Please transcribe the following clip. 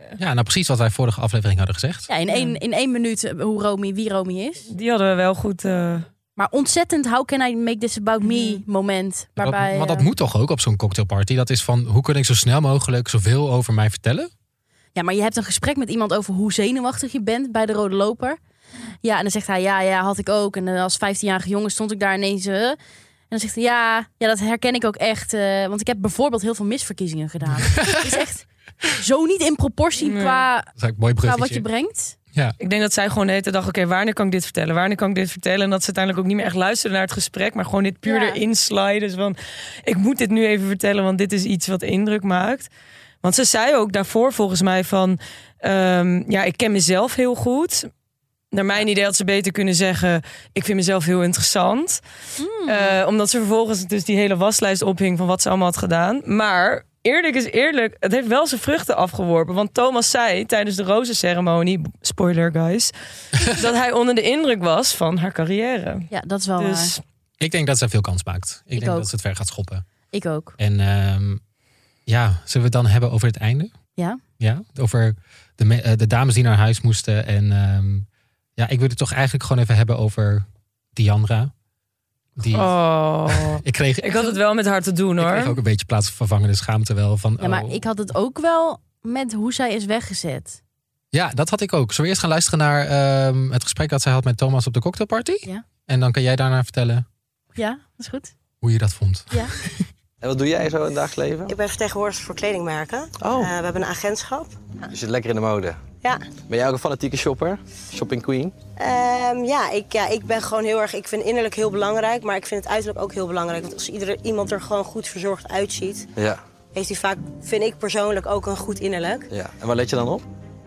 Ja, nou precies wat wij vorige aflevering hadden gezegd. Ja, in één, in één minuut eh, hoe Romy, wie Romy is. Die hadden we wel goed. eh, Maar ontzettend how can I make this about me moment. Mhm. Dat- Waarbij, maar dat eh, moet toch ook op zo'n cocktailparty? Dat is van, hoe kun ik zo snel mogelijk zoveel over mij vertellen? Ja, maar je hebt een gesprek met iemand over hoe zenuwachtig je bent bij de rode loper. Ja, en dan zegt hij, ja, ja, had ik ook. En eh, als 15-jarige jongen stond ik daar ineens... eh. en dan zegt hij, ja, ja, dat herken ik ook echt. eh, want ik heb bijvoorbeeld heel veel misverkiezingen gedaan. Het is echt zo niet in proportie qua, Dat is eigenlijk een mooi qua bruggetje. Nou, wat je brengt. ik denk dat zij gewoon de hele dag, oké, wanneer kan ik dit vertellen? Wanneer kan ik dit vertellen? En dat ze uiteindelijk ook niet meer echt luisteren naar het gesprek, maar gewoon dit puur Ja. erin sliden. Dus van, ik moet dit nu even vertellen, want dit is iets wat indruk maakt. Want ze zei ook daarvoor volgens mij van, ehm, ja, ik ken mezelf heel goed. Naar mijn idee had ze beter kunnen zeggen, ik vind mezelf heel interessant. Eh, omdat ze vervolgens dus die hele waslijst ophing van wat ze allemaal had gedaan. Maar eerlijk is eerlijk, het heeft wel zijn vruchten afgeworpen. Want Thomas zei tijdens de rozenceremonie, spoiler guys, dat hij onder de indruk was van haar carrière. Ja, dat is wel waar. Dus Ik denk dat zij veel kans maakt. Ik, denk ook. dat ze het ver gaat schoppen. Ik ook. En ehm, ja, zullen we het dan hebben over het einde? Ja. Ja, over de, me- eh, de dames die naar huis moesten. En ehm, ja, ik wil het toch eigenlijk gewoon even hebben over Diandra. Die, oh, ik, kreeg, ik had het wel met haar te doen ik hoor. kreeg ook een beetje plaatsvervangende schaamte wel. Van, Ja, maar oh, ik had het ook wel met hoe zij is weggezet. Ja, dat had ik ook. Zullen we eerst gaan luisteren naar ehm, het gesprek dat zij had met Thomas op de cocktailparty? Ja. En dan kan jij daarna vertellen Ja, dat is goed. hoe je dat vond. En wat doe jij zo in het dagelijks leven? Ik ben vertegenwoordiger voor kledingmerken. Oh. Eh, we hebben een agentschap. Je zit lekker in de mode. Ja. Ben jij ook een fanatieke shopper? Shopping queen? Ehm, ja, ik, ja, ik ben gewoon heel erg. Ik vind innerlijk heel belangrijk, maar ik vind het uiterlijk ook heel belangrijk. Want als iedere, iemand er gewoon goed verzorgd uitziet, Ja. heeft hij vaak, vind ik persoonlijk, ook een goed innerlijk. ja. En waar let je dan op?